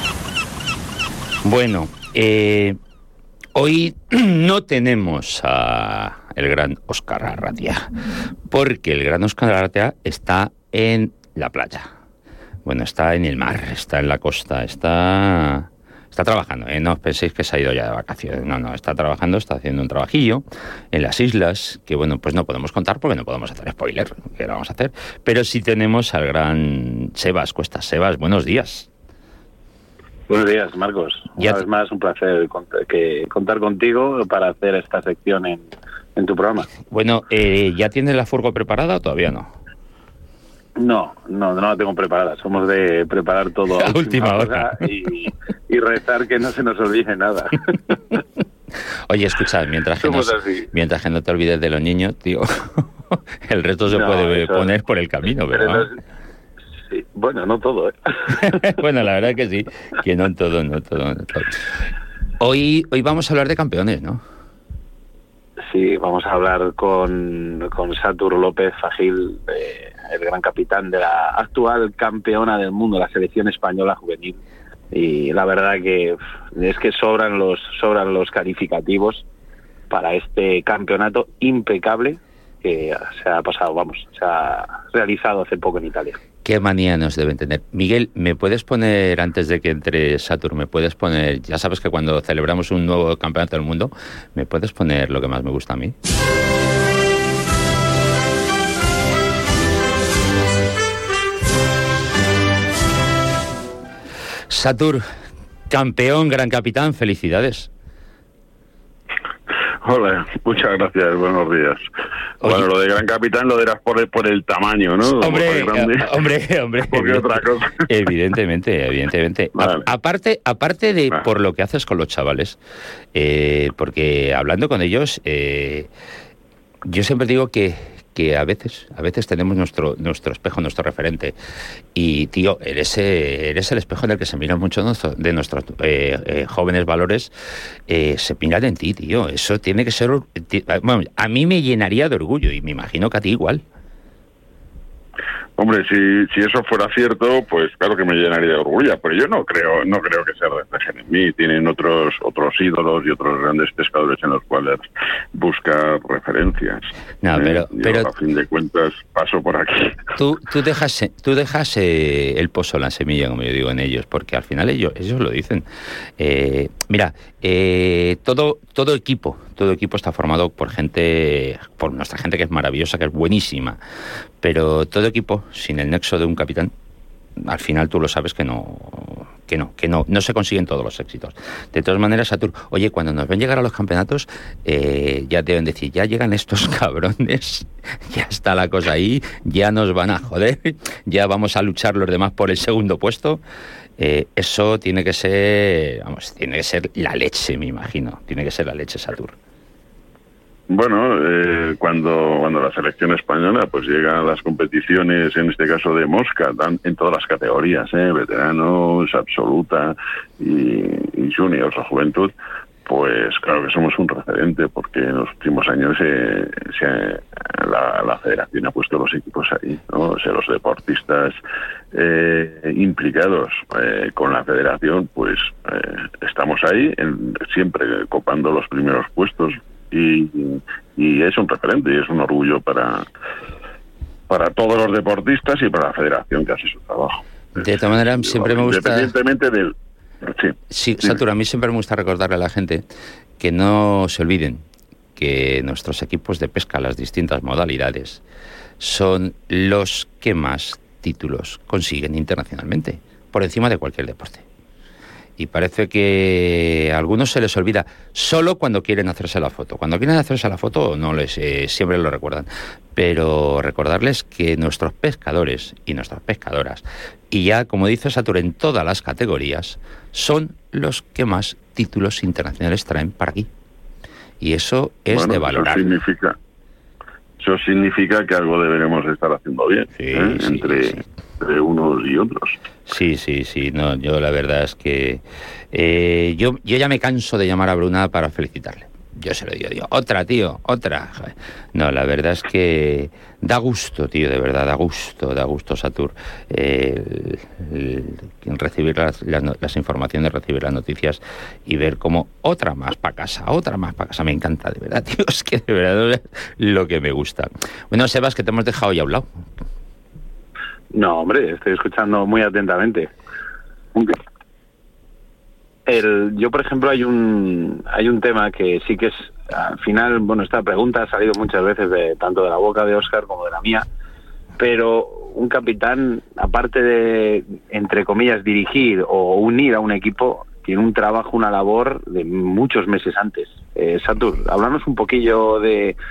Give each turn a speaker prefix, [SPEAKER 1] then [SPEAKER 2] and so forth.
[SPEAKER 1] Bueno, eh, hoy no tenemos a el gran Oscar Arratia, porque el gran Oscar Arratia está en la playa. Bueno, está en el mar, está en la costa, está está trabajando, ¿eh? no os penséis que se ha ido ya de vacaciones, no, no, está trabajando, está haciendo un trabajillo en las islas, que bueno, pues no podemos contar porque no podemos hacer spoiler, que lo vamos a hacer, pero sí tenemos al gran Sebas Cuestas. Sebas, buenos días.
[SPEAKER 2] Buenos días, Marcos. Una vez más, un placer que contar contigo para hacer esta sección en, tu programa.
[SPEAKER 1] Bueno, eh, ¿ya tienes la furgo preparada o todavía no?
[SPEAKER 2] No, no, no la tengo preparada. Somos de preparar todo
[SPEAKER 1] a última hora
[SPEAKER 2] y, rezar que no se nos olvide nada.
[SPEAKER 1] Oye, escucha, mientras que, mientras que no te olvides de los niños, tío, el resto se puede poner por el camino, ¿verdad?
[SPEAKER 2] sí, bueno, no todo, ¿eh?
[SPEAKER 1] bueno, la verdad que sí, que no todo, no todo, no todo. Hoy, hoy vamos a hablar de campeones, ¿no?
[SPEAKER 2] Sí, vamos a hablar con, con Satur López Fagil, el gran capitán de la actual campeona del mundo, la selección española juvenil. Y la verdad que es que sobran los, sobran los calificativos para este campeonato impecable que se ha pasado, vamos, se ha realizado hace poco en Italia.
[SPEAKER 1] ¿Qué manía nos deben tener? Miguel, ¿me puedes poner, antes de que entre Saturn, me puedes poner, ya sabes que cuando celebramos un nuevo campeonato del mundo, ¿me puedes poner lo que más me gusta a mí? Satur, campeón, gran capitán, felicidades.
[SPEAKER 3] Hola, muchas gracias, buenos días. Bueno, lo de gran capitán lo dirás por el, por el tamaño, ¿no?
[SPEAKER 1] Hombre, hombre, hombre.
[SPEAKER 3] Porque otra cosa.
[SPEAKER 1] Evidentemente, evidentemente. aparte, aparte de por lo que haces con los chavales, eh, porque hablando con ellos, eh, yo siempre digo que, que a veces, a veces tenemos nuestro, nuestro espejo, nuestro referente. Y, tío, eres, eres el espejo en el que se miran muchos de nuestros eh, eh, jóvenes valores, eh, se miran en ti, tío. Eso tiene que ser... Bueno, a mí me llenaría de orgullo y me imagino que a ti igual.
[SPEAKER 3] Hombre, si, si eso fuera cierto, pues claro que me llenaría de orgullo, pero yo no creo no creo que se reflejen en mí. Tienen otros otros ídolos y otros grandes pescadores en los cuales busca referencias.
[SPEAKER 1] No, ¿eh? pero,
[SPEAKER 3] a fin de cuentas paso por aquí.
[SPEAKER 1] Tú, tú dejas, tú dejas eh, el pozo, la semilla, como yo digo en ellos, porque al final ellos, ellos lo dicen. Eh, mira, todo, todo equipo, todo equipo está formado por gente, por nuestra gente que es maravillosa, que es buenísima, pero todo equipo sin el nexo de un capitán, al final tú lo sabes que no, que no, que no, no se consiguen todos los éxitos. De todas maneras, Satur, oye, cuando nos ven llegar a los campeonatos, eh, ya deben decir, ya llegan estos cabrones, ya está la cosa ahí, ya nos van a joder, ya vamos a luchar los demás por el segundo puesto. Eh, eso tiene que ser, vamos, tiene que ser la leche, me imagino, tiene que ser la leche, Satur.
[SPEAKER 3] Bueno, eh, cuando, cuando la selección española pues llega a las competiciones, en este caso de Mosca, dan en todas las categorías, ¿eh? veteranos, absoluta y, juniors o juventud, pues claro que somos un referente porque en los últimos años eh, la, federación ha puesto los equipos ahí, ¿no? o sea, los deportistas eh, implicados con la federación, pues estamos ahí, siempre copando los primeros puestos, y, es un referente y es un orgullo para, para todos los deportistas y para la federación que hace su trabajo.
[SPEAKER 1] De todas maneras, siempre me gusta...
[SPEAKER 3] Independientemente del...
[SPEAKER 1] Sí, sí Satura, a mí siempre me gusta recordarle a la gente que no se olviden que nuestros equipos de pesca, las distintas modalidades, son los que más títulos consiguen internacionalmente, por encima de cualquier deporte y parece que a algunos se les olvida solo cuando quieren hacerse la foto. Cuando quieren hacerse la foto no les eh, siempre lo recuerdan, pero recordarles que nuestros pescadores y nuestras pescadoras y ya como dice Satur en todas las categorías son los que más títulos internacionales traen para aquí. Y eso es de valorar.
[SPEAKER 3] Eso significa eso significa que algo deberemos estar haciendo bien ¿eh? entre, entre unos y otros.
[SPEAKER 1] Sí, sí, sí. No, yo la verdad es que eh, yo, yo ya me canso de llamar a Bruna para felicitarle. yo se lo digo, digo, otra, tío, otra. No, la verdad es que da gusto, tío, de verdad, da gusto, da gusto, Satur, eh, recibir las, las, informaciones, recibir las noticias y ver como otra más para casa, otra más para casa. Me encanta, de verdad, tío, es que de verdad lo que me gusta. Bueno, Sebas, que te hemos dejado ya a un lado.
[SPEAKER 2] No, hombre, estoy escuchando muy atentamente. El, yo, por ejemplo, hay un hay un tema que sí que es al final, bueno, esta pregunta ha salido muchas veces de tanto de la boca de Oscar como de la mía, pero un capitán, aparte de entre comillas dirigir o unir a un equipo, tiene un trabajo, una labor de muchos meses antes. Eh, Satur, un poquillo de,